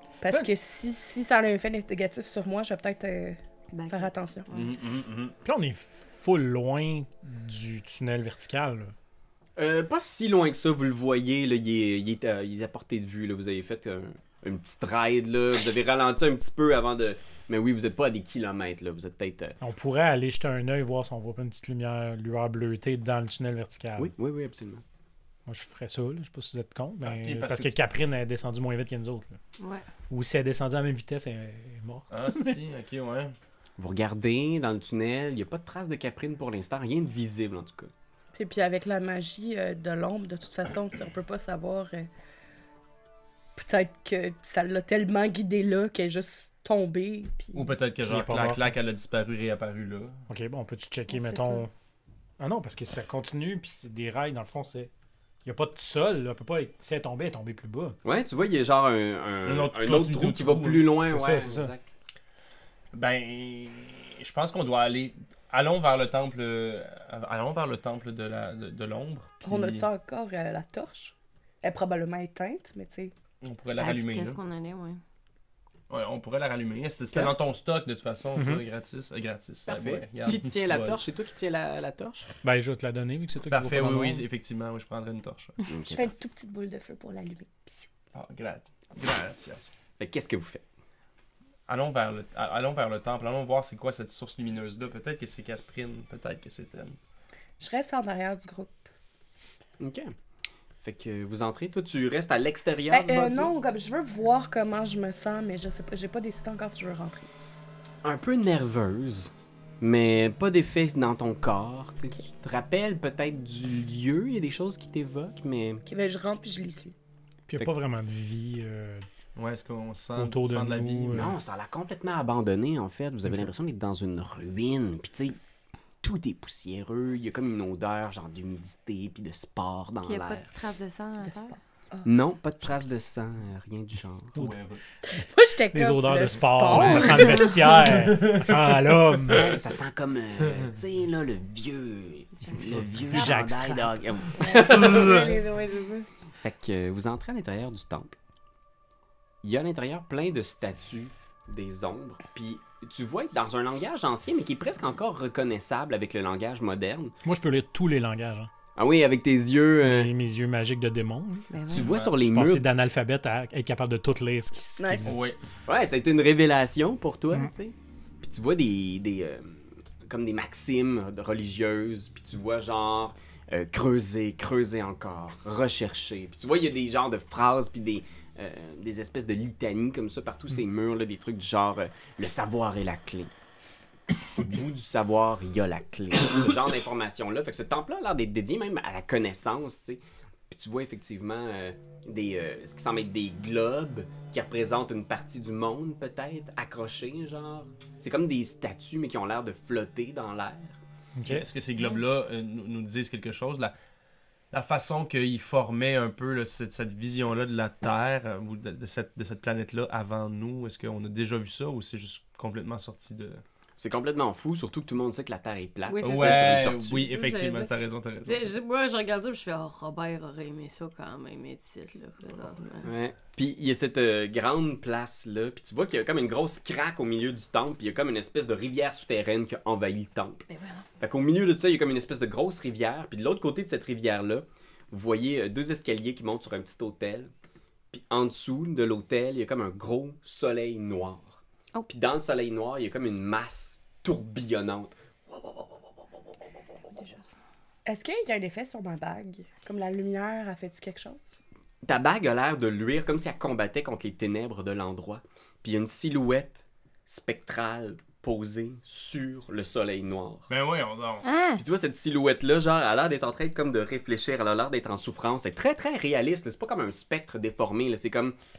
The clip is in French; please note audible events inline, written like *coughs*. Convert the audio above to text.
Parce Ah, Ouais. que si, si ça a un effet négatif sur moi, je vais peut-être euh, Ben, faire attention. Mhm, mhm, mhm. puis là, on est full loin du tunnel vertical. là. Euh, pas si loin que ça, vous le voyez, là, il, est, il, est à, il est à portée de vue. Là. Vous avez fait un, une petite ride, là. vous avez ralenti un petit peu avant de... Mais oui, vous n'êtes pas à des kilomètres, là. vous êtes peut-être... euh, On pourrait aller jeter un œil, voir si on voit pas une petite lumière, lueur bleutée dans le tunnel vertical. Ah Oui, oui, oui, absolument. Moi, je ferais ça, là. je sais pas si vous êtes contre, mais Ok, parce, parce que, que tu- Caprine est descendue moins vite que nous autres. là. Ouais. Ou si elle est descendue à la même vitesse, elle est morte. Ah, si, ok, ouais. Vous regardez dans le tunnel, il n'y a pas de trace de Caprine pour l'instant, rien de visible en tout cas. Puis, puis avec la magie euh, de l'ombre, de toute façon, tu sais, on peut pas savoir. euh, peut-être que ça l'a tellement guidé là qu'elle est juste tombée. Puis... Ou ben, peut-être que genre, pas clac, mort. clac, elle a disparu, réapparu là. Ok, bon, on peut-tu checker, On sait mettons. Ah non, parce que ça continue, puis c'est des rails, dans le fond, c'est. Il n'y a pas de sol, là. Elle peut pas être... Si elle est tombée, elle est tombée plus bas. Ouais, tu vois, il y a genre un, un- Un autre- un autre continue trou d'autres qui va trous, plus loin. c'est ça, ouais, c'est ça. exact. Ben, je pense qu'on doit aller. Allons vers le temple. euh, Allons vers le temple de la de, de l'ombre. puis On a-tu encore euh, la torche? Elle est probablement éteinte, mais tu sais. on pourrait la La rallumer. vitesse là. Ah, qu'on allait, ouais. Ouais, on pourrait la rallumer. C'était c'était Quand- dans ton stock de toute façon, Mhm. toi, gratis, euh, gratis. Ah, ouais, Parfait. regarde, qui tient la tu vois. torche? C'est toi qui tiens la, la torche? Ben, je vais te la donner, vu que c'est toi qui Parfait, vois pas oui, dans le oui, monde. effectivement, oui, je prendrais *laughs* une torche. Je fais une toute petite boule de feu pour l'allumer. Pfiou. Ah, gra- gracias. Fait que qu'est-ce que vous faites? Allons vers, le, a- allons vers le temple, allons voir c'est quoi cette source lumineuse-là. Peut-être que c'est Catherine, peut-être que c'est elle. Je reste en arrière du groupe. OK. Fait que vous entrez, toi, tu restes à l'extérieur Ben, du euh, bâtiment? non, comme je veux voir comment je me sens, mais je sais pas, j'ai pas décidé encore si je veux rentrer. Un peu nerveuse, mais pas d'effet dans ton corps. tu sais. Tu te rappelles peut-être du lieu, il y a des choses qui t'évoquent, mais... Ok, ben, je rentre puis je les suis. *laughs* Puis il n'y a pas vraiment de vie. euh, Ouais, est-ce qu'on sent, Autour on de sent de la nous, vie? euh, mais- Non, ça l'a complètement abandonné, en fait. Vous avez l'impression d'être dans une ruine. Puis, tu sais, tout est poussiéreux. Il y a comme une odeur, genre d'humidité, puis de sport dans Puis il n'y a pas de ah. l'air. trace de sang à De terre. sport. Non, pas de traces de sang, rien du genre. Ouais, ouais. Moi, j'étais comme. Des odeurs le de sport. là, Ça sent le vestiaire. ça sent l'homme. Ça sent comme, euh, tu sais, là, le vieux. Le vieux Le Jack chandail Strap. d'hockey. Ouais, ouais, c'est ça. Fait que euh, vous entrez à l'intérieur du temple. Il y a à l'intérieur plein de statues, des ombres, puis tu vois être dans un langage ancien, mais qui est presque encore reconnaissable avec le langage moderne. Moi, je peux lire tous les langages. hein. Ah oui, avec tes yeux. euh, Et mes yeux magiques de démon. là. Ben ouais. Tu vois sur les Je murs. pensais d'analphabète à être capable de tout lire ce qui se Nice. passe. Ouais. Ouais, ça a été une révélation pour toi, Mm. tu sais. Puis tu vois des. des euh, comme des maximes religieuses, puis tu vois genre. euh, creuser, creuser encore, rechercher. Puis tu vois, il y a des genres de phrases, puis des, euh, des espèces de litanies comme ça partout ces murs, là, des trucs du genre euh, le savoir est la clé. *laughs* Au bout du savoir, il y a la clé. *coughs* ce genre d'informations-là. Fait que ce temple-là a l'air d'être dédié même à la connaissance, tu sais. Puis tu vois effectivement euh, des, euh, ce qui semble être des globes qui représentent une partie du monde, peut-être, accrochés, genre. C'est comme des statues, mais qui ont l'air de flotter dans l'air. Ok. Est-ce que ces globes-là euh, nous, nous disent quelque chose? La, la façon qu'il formait un peu là, cette, cette vision-là de la Terre euh, ou de, de cette, de cette planète-là avant nous. Est-ce qu'on a déjà vu ça ou c'est juste complètement sorti de. C'est complètement fou, surtout que tout le monde sait que la Terre est plate. Oui, c'est ça, Ouais, sur une tortue. oui, C'est ça, effectivement, j'allais t'as raison, t'as raison. J'ai- j'ai- Moi, je regarde ça, puis je fais, oh, Robert aurait aimé ça quand même, et titre, là, présentement. Ouais. Puis il y a cette euh, grande place là, puis tu vois qu'il y a comme une grosse craque au milieu du temple, puis il y a comme une espèce de rivière souterraine qui a envahi le temple. Ben voilà. Fait qu'au milieu de ça, il y a comme une espèce de grosse rivière, puis de l'autre côté de cette rivière là, vous voyez euh, deux escaliers qui montent sur un petit hôtel. Puis en dessous de l'hôtel, il y a comme un gros soleil noir. Oh. Puis dans le soleil noir, il y a comme une masse tourbillonnante. Est-ce qu'il y a un effet sur ma bague? Comme la lumière a fait-tu quelque chose? Ta bague a l'air de luire comme si elle combattait contre les ténèbres de l'endroit. Puis il y a une silhouette spectrale posée sur le soleil noir. Ben oui, on dort. Ah! Puis tu vois cette silhouette là, genre elle a l'air d'être en train de, comme de réfléchir, elle a l'air d'être en souffrance, c'est très très réaliste, là. c'est pas comme un spectre déformé, là. c'est comme